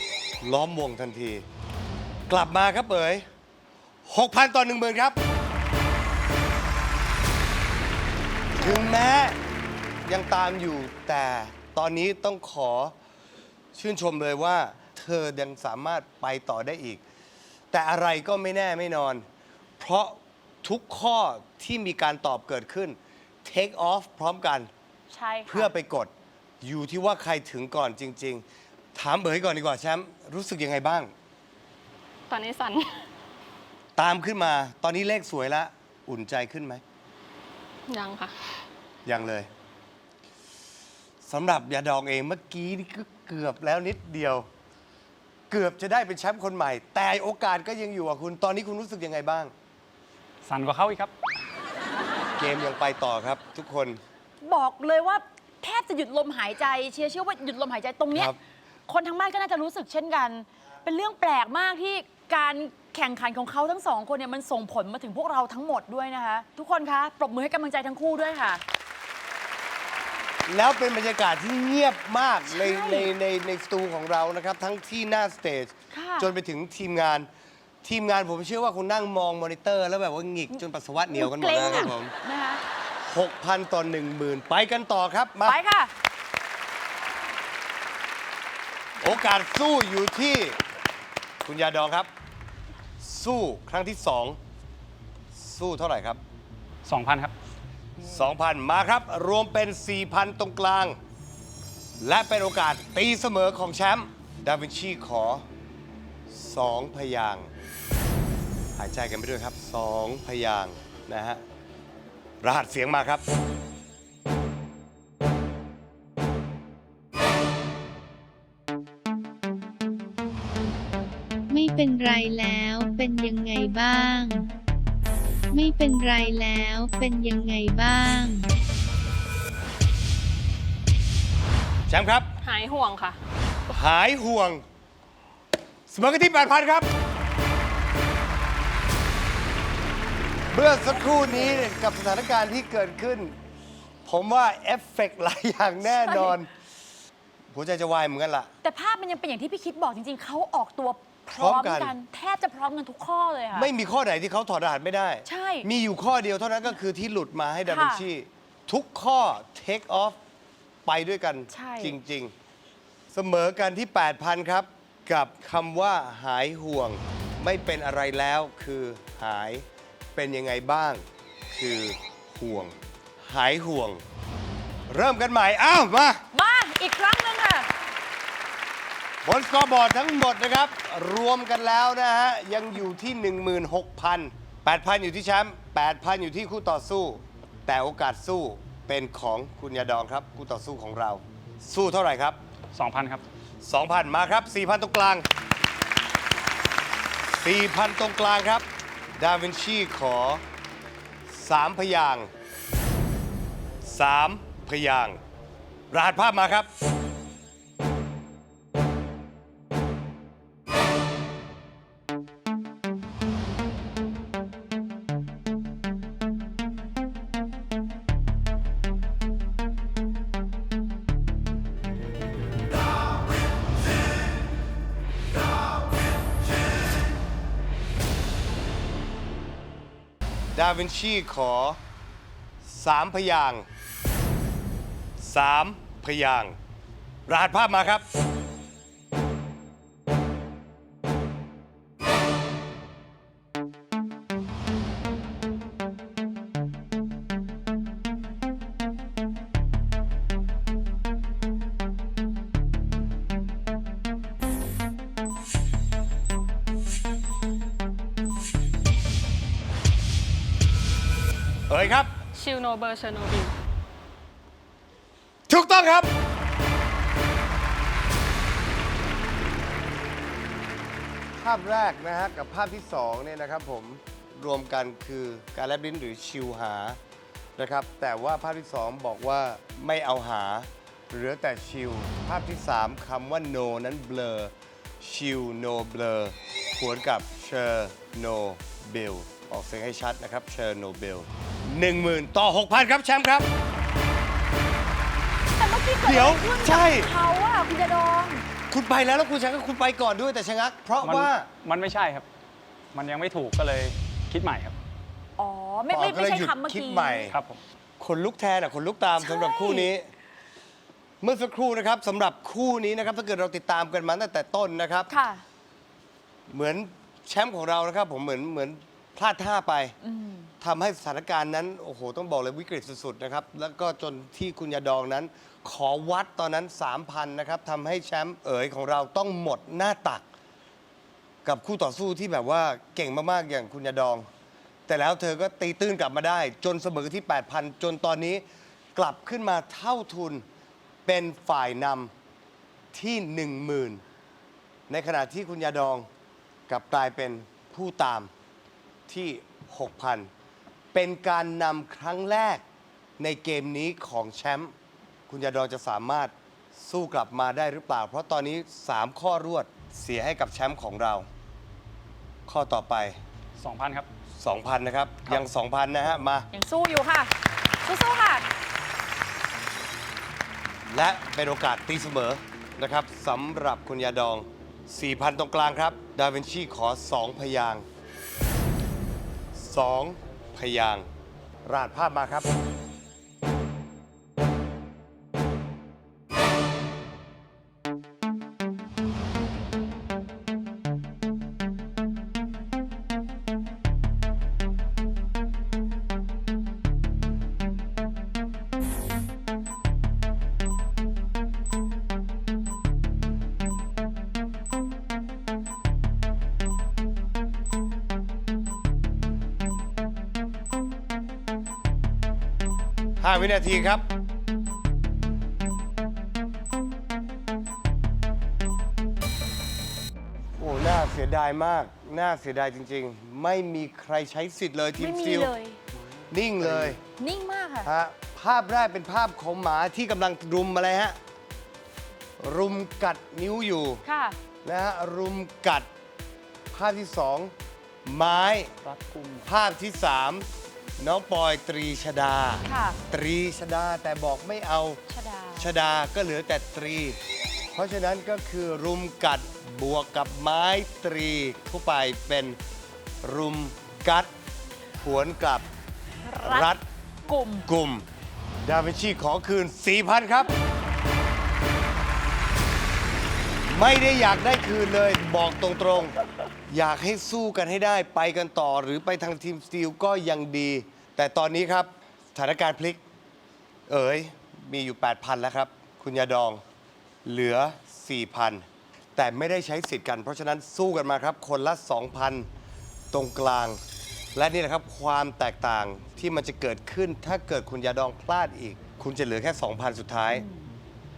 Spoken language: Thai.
ล้อมวงทันที กลับมาครับเอ๋ย6,000 ต่อ1 0,000 ครับ ถึงแม้ยังตามอยู่แต่ตอนนี้ต้องขอชื่นชมเลยว่า เธอยังสามารถไปต่อได้อีก แต่อะไรก็ไม่แน่ไม่นอน เพราะทุกข้อที่มีการตอบเกิดขึ้น take off พร้อมกัน ใช่ค่ะ เพื่อไปกดอยู่ที่ว่าใครถึงก่อนจริง ๆ ถามเอ๋ยก่อนดีกว่าแชมป์รู้สึกยังไงบ้าง ตอนนี้สัน ตามขึ้นมาตอนนี้เลขสวยแล้วอุ่นใจขึ้นไหมยังค่ะ ยังเลยสำหรับยาดองเองเมื่อกี้นี่ก็เกือบแล้วนิดเดียว เกือบจะได้เป็นแชมป์คนใหม่ แต่โอกาสก็ยังอยู่อะคุณตอนนี้คุณรู้สึกยังไงบ้าง สั่นกว่าเขาอีกครับ เกมยังไปต่อครับ ทุกคน บอกเลยว่าแทบจะหยุดลมหายใจ เชียร์เชื่อว่าหยุดลมหายใจตรงเนี้ยครับ คนทั้งบ้านก็น่าจะรู้สึกเช่นกัน เป็นเรื่องแปลกมากที่การแข่งขันของเขาทั้งสองคนเนี่ยมันส่งผลมาถึงพวกเราทั้งหมดด้วยนะคะ ทุกคนคะปรบมือให้กำลังใจทั้งคู่ด้วยค่ะ แล้วเป็นบรรยากาศที่เงียบมากในใช่ในในในสตูของเรานะครับ ทั้งที่หน้าสเตจค่ะ จนไปถึงทีมงาน ทีมงานผมเชื่อว่าคุณนั่งมองมอนิเตอร์ แล้วแบบว่าหงิกจนปัสสาวะเหนียวกันหมดแล้วครับผมนะคะ6,000ต่อ10,000 ไปกันต่อครับมา ไปค่ะ โอกาสสู้อยู่ที่คุณยาดองครับ สู้ครั้งที่2สู้เท่าไหร่ครับ 2,000 ครับ 2,000 มาครับ รวมเป็น 4,000 ตรงกลาง และเป็นโอกาสตีเสมอของแชมป์ดาวินชีขอ 2 พยางค์หายใจกันไปด้วยครับ 2 พยางค์นะฮะ รหัสเสียงมาครับ ไม่เป็นไรแล้วเป็นยังไงบ้าง ไม่เป็นไรแล้วเป็นยังไงบ้าง แชมป์ครับ หายห่วงค่ะ หายห่วงเสมอกันที่8,000 ครับ เมื่อสักครู่นี้กับสถานการณ์ที่เกิดขึ้น ผมว่าเอฟเฟกต์หลายอย่างแน่นอน หัวใจจะวายเหมือนกันล่ะ แต่ภาพมันยังเป็นอย่างที่พี่คิดบอกจริง ๆ เขาออกตัว พพร้ร้ออมมกันกันแทบจะพร้อมกันทุกข้อเลยค่ะ ไม่มีข้อไหนที่เขาถอดรหัสไม่ได้ ใช่มีอยู่ข้อเดียวเท่านั้นก็คือที่หลุดมาให้ดาวินค่ะชี ทุกข้อ take off ไปด้วยกันใช่ จริง ๆ เสมอกันที่ 8,000 ครับ กับคำว่าหายห่วง ไม่เป็นอะไรแล้วคือหายเป็นยังไงบ้าง คือห่วง หายห่วง เริ่มกันใหม่ อ้าว มา มาอีกครั้ง หนึ่งค่ะบนสกอร์บอร์ดทั้งหมดนะครับ รวมกันแล้วนะฮะ ยังอยู่ที่ 16,000 8,000 อยู่ที่แชมป์8,000 อยู่ที่คู่ต่อสู้ แต่โอกาสสู้เป็นของคุณยาดองครับ คู่ต่อสู้ของเรา สู้เท่าไหร่ครับ 2,000 ครับ 2,000 มาครับ 4,000 ตรงกลาง 4,000 ตรงกลางครับ ดาวินชีขอ 3 พยางค์3พยางค์รหัสภาพมาครับ วินชีขอสามพยางค์3พยางค์รหัสภาพมาครับ ยครับ ชิลโนเบอร์เชอร์โนบิลถูกต้องครับ ภาพแรกนะฮะกับภาพที่2เนี่ยนะครับผมรวมกันคือการแลบลิ้นหรือชิวหานะครับ แต่ว่าภาพที่ 2 บอกว่าไม่เอาหา เหลือแต่ชิว ภาพที่ 3คำว่า no นั้นเบลอชิว no เบลอขวนกับเชอร์ no bill ออกเสียงให้ชัดนะครับเชอร์ no bill 10,000 ต่อ 6,000 ครับแชมป์ครับ แต่เมื่อกี้เกิดเดี๋ยวอะไรขึ้นใช่กับเขาอะคุณยาดองคุณไปแล้วแล้วคุณชะงักคุณไปก่อนด้วยแต่ชะงัก เพราะมันว่า มันไม่ใช่ครับ มันยังไม่ถูกก็เลยคิดใหม่ครับ อ๋อ ไม่ไม่อ๋อก็ไม่เลยใช่หยุดคำเมื่อคิดกี้ ใหม่ ครับผม คนลุกแทนอะคนลุกตามใช่ สำหรับคู่นี้ เมื่อสักครู่นะครับสำหรับคู่นี้นะครับ ถ้าเกิดเราติดตามกันมาตั้งแต่ต้นนะครับ ค่ะ เหมือนแชมป์ของเรานะครับ ผมเหมือนเหมือนพลาดท่าไป อืม ทำให้สถานการณ์นั้นโอ้โหต้องบอกเลยวิกฤตสุดๆนะครับแล้วก็จนที่คุณยาดองนั้น ขอวัดตอนนั้น 3,000นะครับทำให้แชมป์เอ๋ยของเราต้องหมดหน้าตัก กับคู่ต่อสู้ที่แบบว่าเก่งมากๆอย่างคุณยาดอง แต่แล้วเธอก็ตีตื้นกลับมาได้ จนเสมอที่ 8,000 จนตอนนี้กลับขึ้นมาเท่าทุนเป็นฝ่ายนำที่ 10,000 ในขณะที่คุณยาดองกลับกลายเป็นผู้ตามที่ 6,000 เป็นการนำครั้งแรกในเกมนี้ของแชมป์คุณยาดองจะสามารถสู้กลับมาได้หรือเปล่า เพราะตอนนี้ 3 ข้อรวดเสียให้กับแชมป์ของเรา ข้อต่อไป 2,000 ครับ 2,000 นะครับ ยัง 2,000 นะฮะ มา ยังสู้อยู่ค่ะ สู้ๆค่ะ และเป็นโอกาสตีเสมอนะครับสำหรับคุณยาดอง 4,000 ตรงกลางครับ ดาวินชีขอ 2 พยางค์2 พยางค์ราดภาพมาครับ 5 วินาทีครับ โอ้น่าเสียดายมาก น่าเสียดายจริง ๆ ไม่มีใครใช้สิทธิ์เลยทีไม่มมีซิลเลย นิ่งเลยนิ่งมากค่ะ ฮะภาพแรกเป็นภาพของหมาที่กำลังรุมอะไรฮะ รุมกัดนิ้วอยู่ ค่ะ นะฮะรุมกัด ภาพที่สองไม้ รัดกุมภาพที่สาม น้องปอยตรีชดา ค่ะตรีชดาแต่บอกไม่เอาชดา ชดาก็เหลือแต่ตรี เพราะฉะนั้นก็คือรุมกัดบวกกับไม้ตรีเข้าไปเป็นรุมกัดผวนกลับรัดรัด กลุ่ม กลุ่ม ดาวินชีขอคืน 4,000 ครับ ไม่ได้อยากได้คืนเลยบอกตรงๆ อยากให้สู้กันให้ได้ไปกันต่อหรือไปทางทีมสตีลก็ยังดี แต่ตอนนี้ครับสถานการณ์พลิก เอ๋ยมีอยู่ 8,000 แล้วครับ คุณยาดองเหลือ 4,000 แต่ไม่ได้ใช้สิทธิ์กัน เพราะฉะนั้นสู้กันมาครับ คนละ 2,000 ตรงกลาง และนี่แหละครับความแตกต่างที่มันจะเกิดขึ้นถ้าเกิดคุณยาดองพลาดอีก คุณจะเหลือแค่ 2,000 สุดท้าย